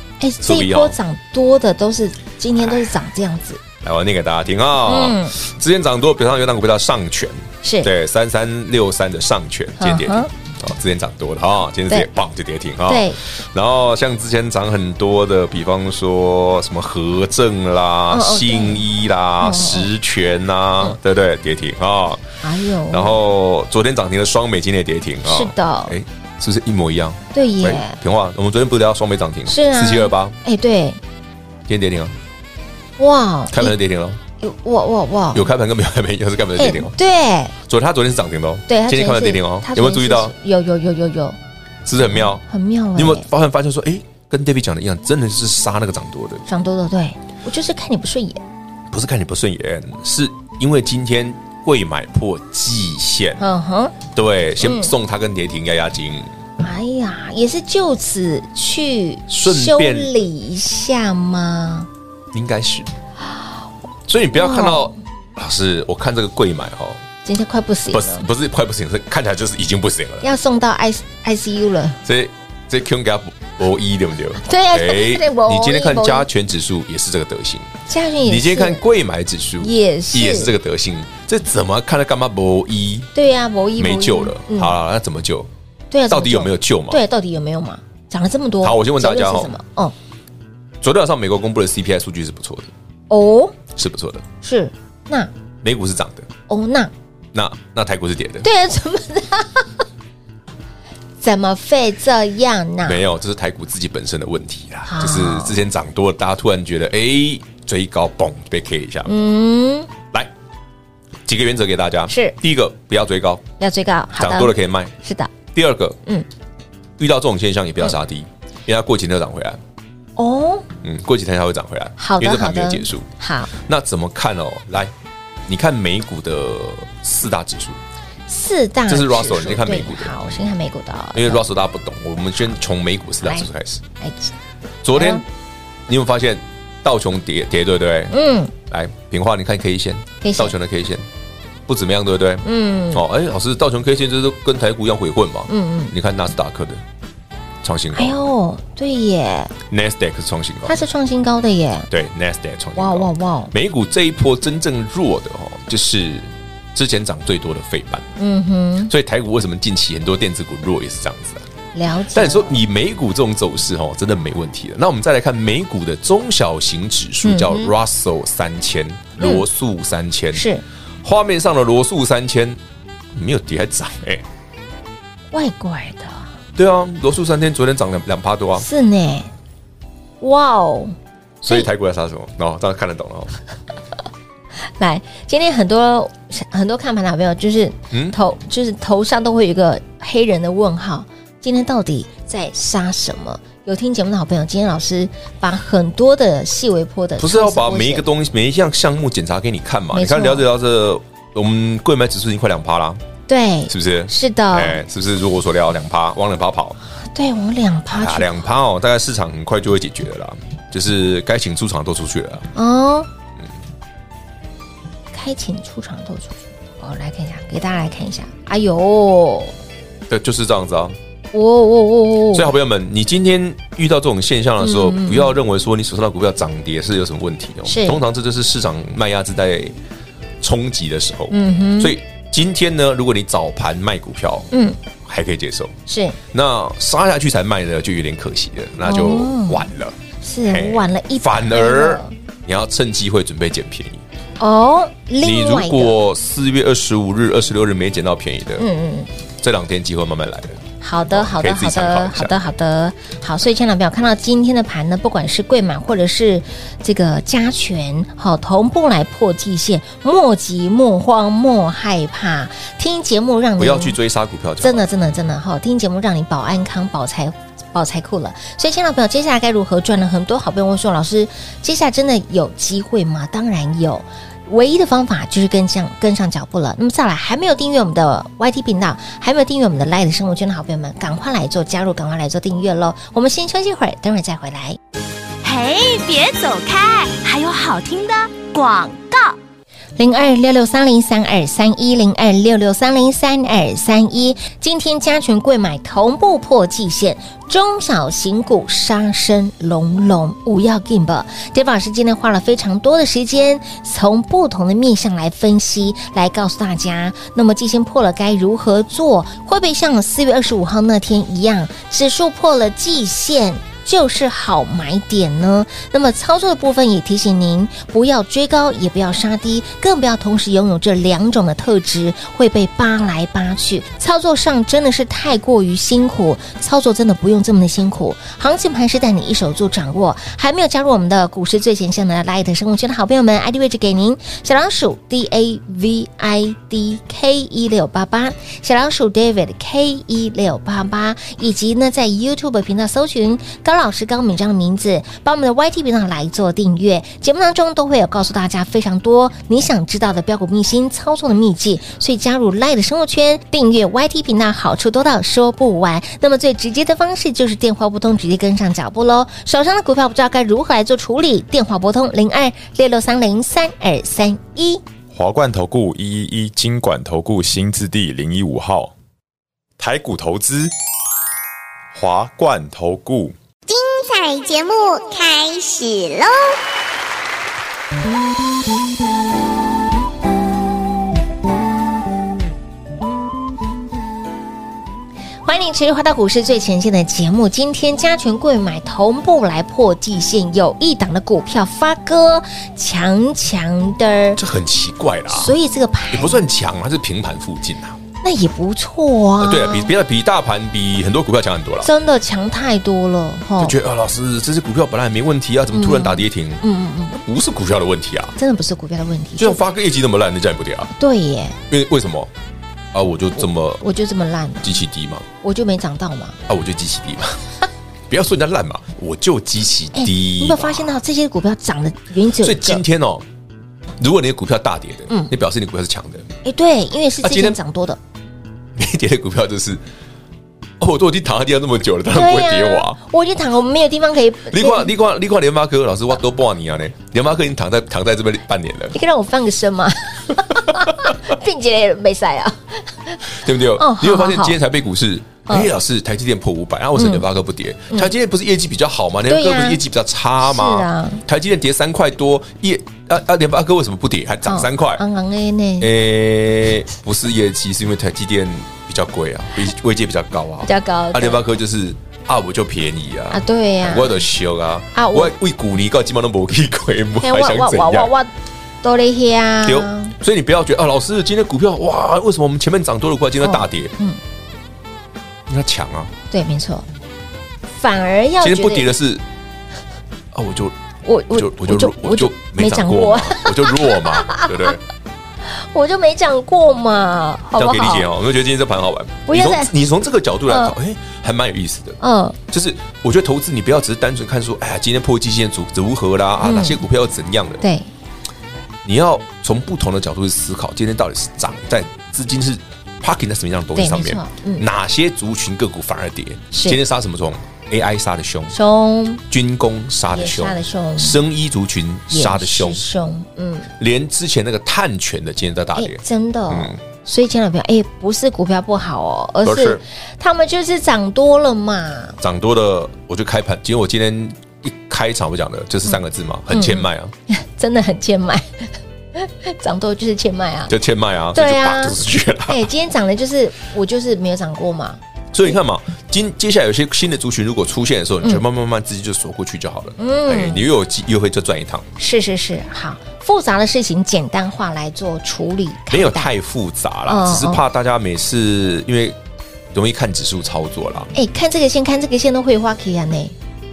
哎，这所以一波哦涨多的都是今天都是涨这样子，来，我念给大家听啊、嗯之前涨多，比方有档股票叫上权，是，对，三三六三的上权，今天跌停。嗯哼哦，之前涨多的啊、今天直接对棒就跌停啊、对，然后像之前涨很多的，比方说什么和正啦、哦哦信一啦、嗯嗯嗯实权啦，对不对？跌停啊、哎呦，然后昨天涨停的双美，今天也跌停啊、是的哎，是不是一模一样？对耶，哎平话，我们昨天不是聊到双美涨停，是啊四七二八，哎对，今天跌停啊，哇，开盘就跌停了，有哇哇哇，有开盘跟没有开盘一样，是开盘就跌停哦。对昨他昨天是涨停的哦，对，它今天昨看到是跌停哦它，有没有昨天注意到是？有有有有有，是不是很妙？很妙哎，你有没有发现发现说，哎，跟 David 讲的一样，真的是杀那个涨多的，涨多的，对我就是看你不顺眼，不是看你不顺眼，是因为今天贵买破季线，嗯哼，对，先送他跟跌停压压惊，哎呀，也是就此去顺修便理一下吗？应该是。所以你不要看到老师，我看这个贵买哦，今天快不行啊不是了，不是快不行，是看起来就是已经不行了，要送到 I I C U 了，这这 Q 给他博一对不对？对啊对对博一你今天看博一加权指数也是这个德行。嘉俊也是，你今天看贵买指数也是也是这个德性，这怎么看它干嘛不一对呀，某一没救了？好，了，那怎么救？对啊，到底嗯怎有么没有救嘛？对，到底有没有嘛？涨了这么多，好我先问大家结论哦是什么？哦昨天晚上美国公布的 CPI 数据是不错的，哦，是不错的，是那美股是涨的，哦那那那台股是跌的，对啊，怎么 怎么会这样呢？没有，这是台股自己本身的问题啦好，就是之前涨多了，大家突然觉得哎追高嘣被 K 一下，嗯，来几个原则给大家，是第一个不要追高，要追高，好涨多了的，可以卖；是的，第二个，嗯嗯，遇到这种现象也不要杀低，因为它过几天就涨回来。哦，嗯，过几天它会涨回来，好的因为这好盘没有的结束。好，那怎么看哦？来，你看美股的四大指数，四大这是指数 Russell，你先看对美股的哎好，我先看美股的哦，因为 Russell 大家不懂，我们先从美股四大指数开始。哎，昨天嗯你有没有发现道琼跌跌，对不对？嗯来，平话，你看 K 线 K 线，道琼的 K 线不怎么样，对不对？嗯哦，哎，老师，道琼 K 线就是跟台股一样鬼混嘛。嗯嗯，你看纳斯达克的创新高哎呦，对耶， ，Nasdaq 是创新高它，是创新高的耶，对，Nasdaq 创新哇哇高。哇，美股这一波真正弱的哦，就是之前涨最多的费半。嗯哼，所以台股为什么近期很多电子股弱也是这样子啊？了解。但你说以美股这种走势哦，真的没问题的。那我们再来看美股的中小型指数，叫 Russell 三千、罗素三千，是画面上的罗素三千没有跌还涨哎、外拐的，对啊，罗素三千昨天涨两两趴多啊，是呢，哇哦！所以台股要杀什么？哦，这样看得懂了哦。来，今天很多很多看盘的朋友，就是嗯头、就是头上都会有一个黑人的问号，今天到底在杀什么？有听节目的好朋友，今天老师把很多的细微波的不是啊要把超声波每一个线东西、每一项项目检查给你看嘛？没你错看聊着聊着，我们贵买指数已经快两趴啦，对，是不是？是的哎，是不是如我所料，两趴往两趴跑对我两趴啊，去两趴哦，大概市场很快就会解决了啦，就是该请出场都出去了啦，哦，开请出场都出去。哦，来看一下，给大家来看一下。哎呦，哦对，就是这样子啊。哦哦所以，哦，好朋友们，你今天遇到这种现象的时候，不要认为说你手上的股票涨跌是有什么问题哦。嗯是通常这就是市场卖压是在冲击的时候。嗯哼。所以今天呢，如果你早盘卖股票，嗯，还可以接受。是那杀下去才卖呢，就有点可惜了，那就晚了。是嘿晚哦了一拍哎反而了你要趁机会准备捡便宜。哦，你另如外一个，果四月二十五日、二十六日没捡到便宜的，嗯嗯。这两天机会慢慢来了。好的，好的，可以自好己参考一的，下好的，好的，好。所以，亲爱的朋友，看到今天的盘呢，不管是贵买或者是这个加权，好，同步来破季线，莫急莫慌莫害怕，听节目让你不要去追杀股票就好，真的，真的，真的哈、听节目让你保安康、保财、保财库了。所以，亲爱的朋友，接下来该如何赚呢？很多好朋友问说，老师，接下来真的有机会吗？当然有。唯一的方法就是跟上跟上脚步了。那么再来，还没有订阅我们的 YT 频道，还没有订阅我们的 Light 生活圈的好朋友们，赶快来做加入，赶快来做订阅喽！我们先休息一会儿，等会儿再回来。嘿，别走开，还有好听的广告。零二六六三零三二三一零二六六三零三二三一。今天加权贵买同步破季线，中小型股杀声隆隆，勿要 game 吧。d a v 老师今天花了非常多的时间，从不同的面向来分析，来告诉大家，那么季线破了该如何做？会不会像四月二十五号那天一样，指数破了季线？就是好买点呢。那么操作的部分也提醒您，不要追高，也不要杀低，更不要同时拥有这两种的特质，会被扒来扒去。操作上真的是太过于辛苦，操作真的不用这么的辛苦。行情盘是带你一手做掌握。还没有加入我们的股市最前线的 Light 生活圈的好朋友们，ID 位置给您小老鼠 D A V I D K 一六八八，小老鼠 David K 一六八八，以及呢在 YouTube 频道搜寻高老师高敏章的名字，把我们的 YT 频道来做订阅。节目当中都会有告诉大家非常多你想知道的标股秘辛、操作的秘籍，所以加入 Light 的生活圈，订阅 YT 频道，好处多到说不完。那么最直接的方式就是电话拨通，直接跟上脚步喽。手上的股票不知道该如何来做处理，电话拨通零二六六三零三二三一。华冠投顾一一一金管投顾新字第零一五号，台股投资，华冠投顾。彩节目开始喽！欢迎你持续回到股市最前线的节目。今天加权贵买同步来破季线，有一档的股票发哥强强的，这很奇怪啦。所以这个盘也不算强啊，它是平盘附近啊。那也不错啊。对啊，比比较比大盘比很多股票强很多了。真的强太多了哈就，觉得啊，老师，这只股票本来没问题啊，怎么突然打跌停？嗯嗯嗯，不是股票的问题啊，真的不是股票的问题，就像发个业绩那么烂，你这样也不跌啊？对耶，因为为什么啊？我就这么我就这么烂，机器低嘛，我就没涨到嘛。啊，我就机器低嘛， 不要说人家烂嘛，我就机器哎，你低有没嘛。有发现到这些股票涨的原因只有所一以今个？天哦，如果你的股票大跌的，嗯嗯，你表示你股票是强的， 哎，对，因为是啊之前今天涨多的，没跌的股票就是，哦，我都已经躺在地上这么久了，当 然不会跌对我呀啊。，我已经躺，我没有地方可以。你看，你看，你看联发科老师，我多半年啊呢，联发科已经躺在躺在这边半年了，你可以让我翻个身吗？ 并且没塞啊，对不对？哦你有发现好好嗯今天台北股市，哎，老师，台积电破五百，啊，为什么联发科不跌？台积电不是业绩比较好吗？联发对呀科不是业绩比较差是吗啊？台积电跌三块多，业啊啊，联发科为什么不跌，还涨三块哦？昂昂的呢，诶，不是业绩，是因为台积电比较贵啊，比位阶比较高啊比，较高啊，的联发科就是啊，我就便宜啊，啊，对呀，我的修啊，啊我我为股你到基本上都没去过，我嘿还想怎我样？我都在遐丢，所以你不要觉得啊，老师今天股票哇，为什么我们前面涨多了股票，今天大跌？嗯嗯，因为它强啊，对，没错，反而要觉今天不跌得的是啊，我就我我就我就我就没涨过嘛，我就弱 嘛，对不对？ 我就没涨过嘛，好这不样可以理好解？哦。我就觉得今天这盘好玩，不你要从再你从这个角度来考，哎，还蛮有意思的。嗯，就是我觉得投资你不要只是单纯看说，哎呀，今天破基线组如何啦，啊，嗯哪些股票要怎样的，对，你要从不同的角度去思考，今天到底是涨在资金是 parking 在什么样的东西对上没面错嗯，哪些族群个股反而跌？是今天杀什么重？AI 杀的凶，凶军工杀的也凶杀，的凶，生医族群杀的凶也，是凶，嗯，连之前那个碳权的今天在大哎、跌。真的、哦。嗯所以，千万不要哎，不是股票不好哦，而不是是他们就是涨多了嘛，涨多的，我就开盘。其实我今天一开场我讲的就是三个字嗯嘛，很欠卖啊，真的很欠卖， 涨多就是欠卖啊。就欠卖啊，对这就啊把出去了。 哎、今天涨的就是我就是没有涨过嘛，所以你看嘛，今接下来有些新的族群如果出现的时候，你就慢慢慢慢资金就锁过去就好了。嗯哎，你又有机又会就赚一趟，是是是，好，复杂的事情简单化来做处理，没有看待太复杂嗯啦，只是怕大家每次因为容易看指数操作啦。哎、看这个线，看这个线都会花 K 啊呢，